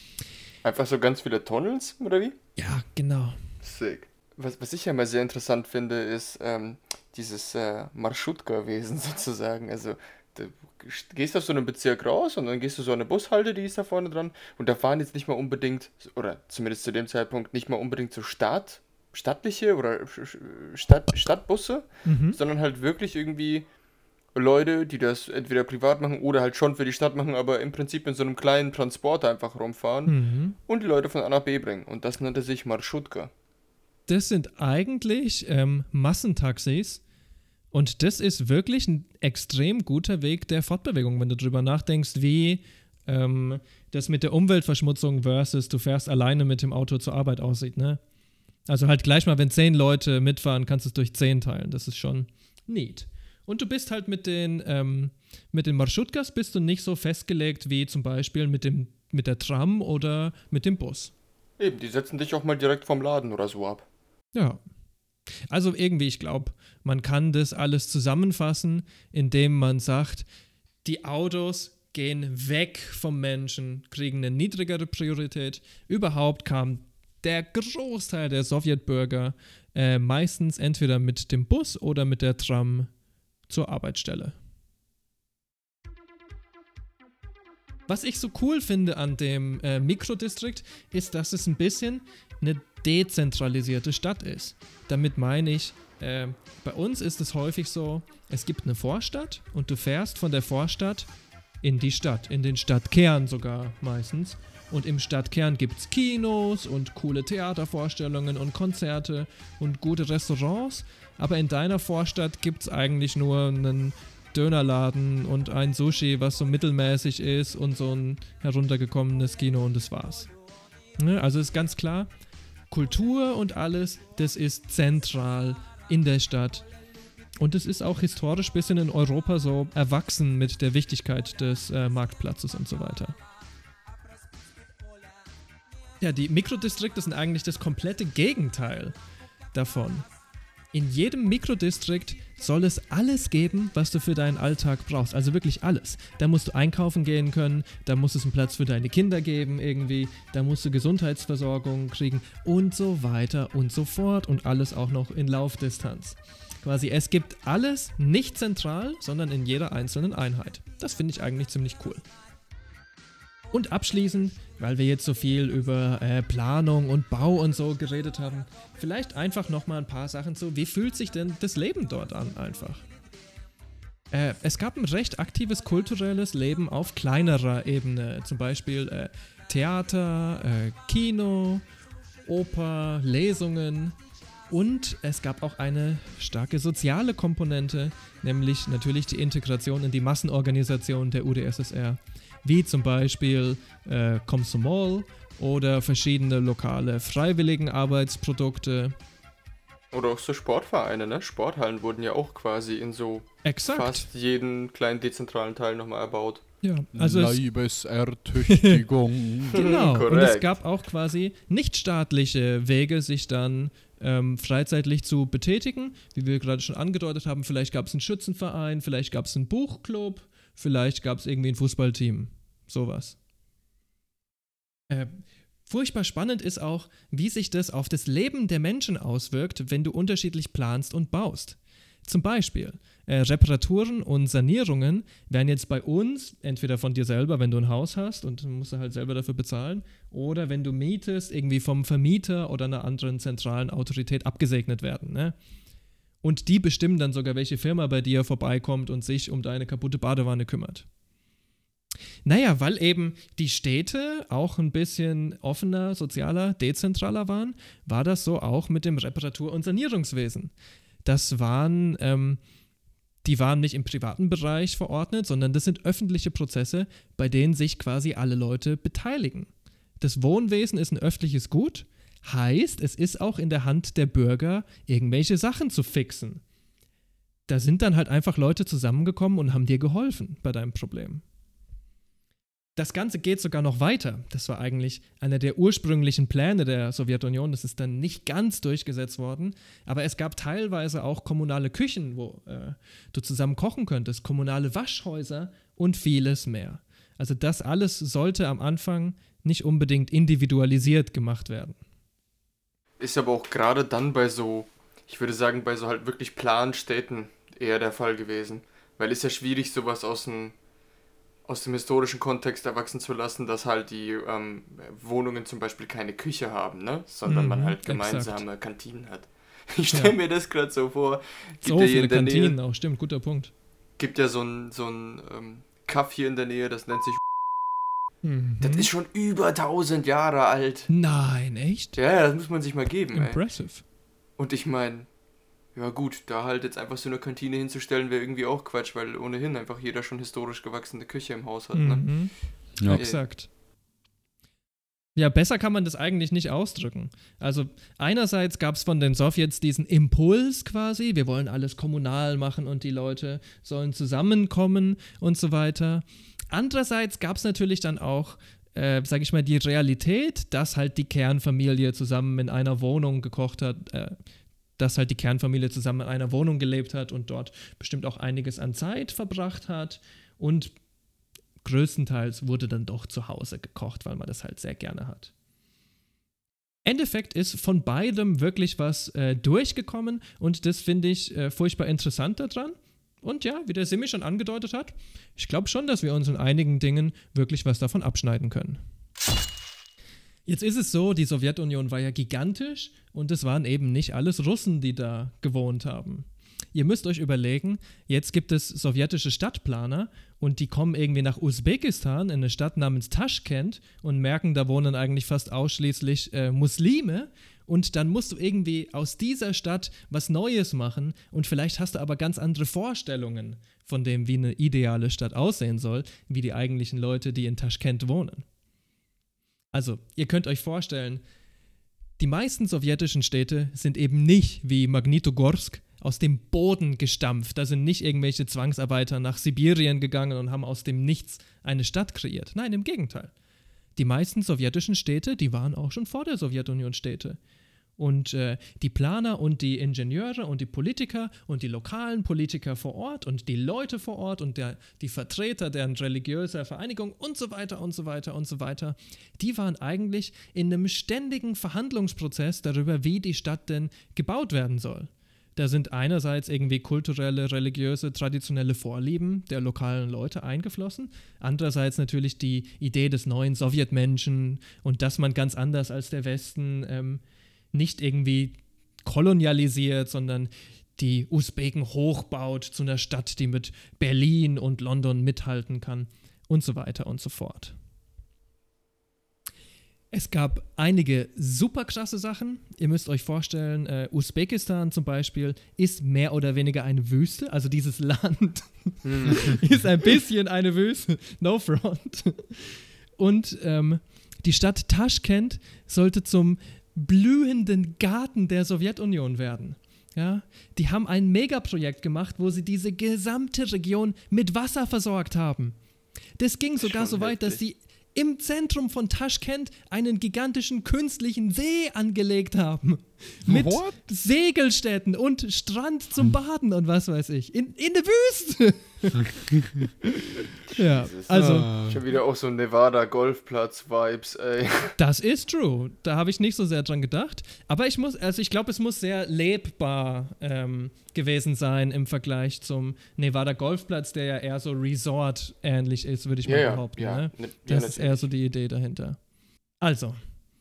Einfach so ganz viele Tunnels, oder wie? Ja, genau. Sick. Was, was ich ja mal sehr interessant finde, ist ähm, dieses äh, Marschutka-Wesen sozusagen. Also, gehst aus so einem Bezirk raus und dann gehst du so eine Bushalte, die ist da vorne dran. Und da fahren jetzt nicht mal unbedingt, oder zumindest zu dem Zeitpunkt, nicht mal unbedingt so Stadt, stattliche oder Stadt, Stadtbusse, Mhm. sondern halt wirklich irgendwie Leute, die das entweder privat machen oder halt schon für die Stadt machen, aber im Prinzip in so einem kleinen Transporter einfach rumfahren Mhm. und die Leute von A nach B bringen. Und das nannte sich Marschutka. Das sind eigentlich ähm, Massentaxis. Und das ist wirklich ein extrem guter Weg der Fortbewegung, wenn du drüber nachdenkst, wie ähm, das mit der Umweltverschmutzung versus du fährst alleine mit dem Auto zur Arbeit aussieht, ne? Also halt gleich mal, wenn zehn Leute mitfahren, kannst du es durch zehn teilen. Das ist schon neat. Und du bist halt mit den, ähm, mit den Marschutkas bist du nicht so festgelegt wie zum Beispiel mit, dem, mit der Tram oder mit dem Bus. Eben, die setzen dich auch mal direkt vom Laden oder so ab. Ja. Also irgendwie, ich glaube, man kann das alles zusammenfassen, indem man sagt, die Autos gehen weg vom Menschen, kriegen eine niedrigere Priorität. Überhaupt kam der Großteil der Sowjetbürger äh, meistens entweder mit dem Bus oder mit der Tram zur Arbeitsstelle. Was ich so cool finde an dem äh, Mikrodistrikt, ist, dass es ein bisschen eine dezentralisierte Stadt ist. Damit meine ich, äh, bei uns ist es häufig so, es gibt eine Vorstadt und du fährst von der Vorstadt in die Stadt, in den Stadtkern sogar meistens. Und im Stadtkern gibt es Kinos und coole Theatervorstellungen und Konzerte und gute Restaurants. Aber in deiner Vorstadt gibt es eigentlich nur einen Dönerladen und ein Sushi, was so mittelmäßig ist und so ein heruntergekommenes Kino und das war's. Ne? Also ist ganz klar, Kultur und alles, das ist zentral in der Stadt. Und es ist auch historisch bisschen in Europa so erwachsen mit der Wichtigkeit des äh, Marktplatzes und so weiter. Ja, die Mikrodistrikte sind eigentlich das komplette Gegenteil davon. In jedem Mikrodistrikt soll es alles geben, was du für deinen Alltag brauchst. Also wirklich alles. Da musst du einkaufen gehen können, da muss es einen Platz für deine Kinder geben irgendwie, da musst du Gesundheitsversorgung kriegen und so weiter und so fort und alles auch noch in Laufdistanz. Quasi, es gibt alles nicht zentral, sondern in jeder einzelnen Einheit. Das finde ich eigentlich ziemlich cool. Und abschließend, weil wir jetzt so viel über äh, Planung und Bau und so geredet haben, vielleicht einfach nochmal ein paar Sachen zu, wie fühlt sich denn das Leben dort an einfach? Äh, es gab ein recht aktives kulturelles Leben auf kleinerer Ebene, zum Beispiel äh, Theater, äh, Kino, Oper, Lesungen und es gab auch eine starke soziale Komponente, nämlich natürlich die Integration in die Massenorganisation der UdSSR wie zum Beispiel äh, Komsomol oder verschiedene lokale Freiwilligenarbeitsprodukte. Oder auch so Sportvereine, ne? Sporthallen wurden ja auch quasi in so Exakt. fast jeden kleinen dezentralen Teil nochmal erbaut. Ja, also es, Leibesertüchtigung. genau. Und es gab auch quasi nichtstaatliche Wege, sich dann ähm, freizeitlich zu betätigen, wie wir gerade schon angedeutet haben. Vielleicht gab es einen Schützenverein, vielleicht gab es einen Buchclub, vielleicht gab es irgendwie ein Fußballteam. Sowas. Äh, furchtbar spannend ist auch, wie sich das auf das Leben der Menschen auswirkt, wenn du unterschiedlich planst und baust. Zum Beispiel, äh, Reparaturen und Sanierungen werden jetzt bei uns entweder von dir selber, wenn du ein Haus hast und musst du halt selber dafür bezahlen, oder wenn du mietest, irgendwie vom Vermieter oder einer anderen zentralen Autorität abgesegnet werden. Ne? Und die bestimmen dann sogar, welche Firma bei dir vorbeikommt und sich um deine kaputte Badewanne kümmert. Naja, weil eben die Städte auch ein bisschen offener, sozialer, dezentraler waren, war das so auch mit dem Reparatur- und Sanierungswesen. Das waren, ähm, die waren nicht im privaten Bereich verordnet, sondern das sind öffentliche Prozesse, bei denen sich quasi alle Leute beteiligen. Das Wohnwesen ist ein öffentliches Gut, heißt, es ist auch in der Hand der Bürger, irgendwelche Sachen zu fixen. Da sind dann halt einfach Leute zusammengekommen und haben dir geholfen bei deinem Problem. Das Ganze geht sogar noch weiter. Das war eigentlich einer der ursprünglichen Pläne der Sowjetunion. Das ist dann nicht ganz durchgesetzt worden. Aber es gab teilweise auch kommunale Küchen, wo äh, du zusammen kochen könntest, kommunale Waschhäuser und vieles mehr. Also das alles sollte am Anfang nicht unbedingt individualisiert gemacht werden. Ist aber auch gerade dann bei so, ich würde sagen, bei so halt wirklich Planstädten eher der Fall gewesen. Weil ist ja schwierig, sowas aus dem, aus dem historischen Kontext erwachsen zu lassen, dass halt die ähm, Wohnungen zum Beispiel keine Küche haben, ne? Sondern Mhm, man halt exakt. gemeinsame Kantinen hat. Ich stelle Ja. mir das gerade so vor. Gibt So viele Kantinen Nähe, auch, stimmt, guter Punkt. gibt ja so ein, so ein ähm, Kaff hier in der Nähe, das nennt sich. Mhm. Das ist schon über 1000 Jahre alt. Nein, echt? Ja, das muss man sich mal geben, ey. Impressive. Und ich meine, ja gut, da halt jetzt einfach so eine Kantine hinzustellen, wäre irgendwie auch Quatsch, weil ohnehin einfach jeder schon historisch gewachsene Küche im Haus hat, ne? Mhm. Ja. Exakt. Ja, besser kann man das eigentlich nicht ausdrücken. Also einerseits gab es von den Sowjets diesen Impuls quasi, wir wollen alles kommunal machen und die Leute sollen zusammenkommen und so weiter. Andererseits gab es natürlich dann auch, äh, sag ich mal, die Realität, dass halt die Kernfamilie zusammen in einer Wohnung gekocht hat, äh, dass halt die Kernfamilie zusammen in einer Wohnung gelebt hat und dort bestimmt auch einiges an Zeit verbracht hat und größtenteils wurde dann doch zu Hause gekocht, weil man das halt sehr gerne hat. Endeffekt ist von beidem wirklich was äh, durchgekommen und das finde ich äh, furchtbar interessant daran Und ja, wie der Simi schon angedeutet hat, ich glaube schon, dass wir uns in einigen Dingen wirklich was davon abschneiden können. Jetzt ist es so, die Sowjetunion war ja gigantisch und es waren eben nicht alles Russen, die da gewohnt haben. Ihr müsst euch überlegen, jetzt gibt es sowjetische Stadtplaner und die kommen irgendwie nach Usbekistan in eine Stadt namens Taschkent und merken, da wohnen eigentlich fast ausschließlich äh, Muslime und dann musst du irgendwie aus dieser Stadt was Neues machen und vielleicht hast du aber ganz andere Vorstellungen von dem, wie eine ideale Stadt aussehen soll, wie die eigentlichen Leute, die in Taschkent wohnen. Also, ihr könnt euch vorstellen, die meisten sowjetischen Städte sind eben nicht wie Magnitogorsk aus dem Boden gestampft. Da sind nicht irgendwelche Zwangsarbeiter nach Sibirien gegangen und haben aus dem Nichts eine Stadt kreiert. Nein, im Gegenteil. Die meisten sowjetischen Städte, die waren auch schon vor der Sowjetunion Städte. Und äh, die Planer und die Ingenieure und die Politiker und die lokalen Politiker vor Ort und die Leute vor Ort und der, die Vertreter deren religiöser Vereinigung und so weiter und so weiter und so weiter, die waren eigentlich in einem ständigen Verhandlungsprozess darüber, wie die Stadt denn gebaut werden soll. Da sind einerseits irgendwie kulturelle, religiöse, traditionelle Vorlieben der lokalen Leute eingeflossen, andererseits natürlich die Idee des neuen Sowjetmenschen und dass man ganz anders als der Westen ähm, nicht irgendwie kolonialisiert, sondern die Usbeken hochbaut zu einer Stadt, die mit Berlin und London mithalten kann und so weiter und so fort. Es gab einige super krasse Sachen. Ihr müsst euch vorstellen, äh, Usbekistan zum Beispiel ist mehr oder weniger eine Wüste. Also dieses Land ist ein bisschen eine Wüste. No front. Und ähm, die Stadt Taschkent sollte zum blühenden Garten der Sowjetunion werden. Ja, die haben ein Megaprojekt gemacht, wo sie diese gesamte Region mit Wasser versorgt haben. Das ging sogar so weit, dass sie im Zentrum von Taschkent einen gigantischen künstlichen See angelegt haben. Mit What? Segelstätten und Strand zum Baden und was weiß ich. In, in der Wüste. ja, also. Ah. Schon wieder auch so Nevada-Golfplatz-Vibes, ey. Das ist true. Da habe ich nicht so sehr dran gedacht. Aber ich muss, also ich glaube, es muss sehr lebbar ähm, gewesen sein im Vergleich zum Nevada-Golfplatz, der ja eher so Resort-ähnlich ist, würde ich mal ja, behaupten. Ja, ne? ne? Das ja, ist eher so die Idee dahinter. Also,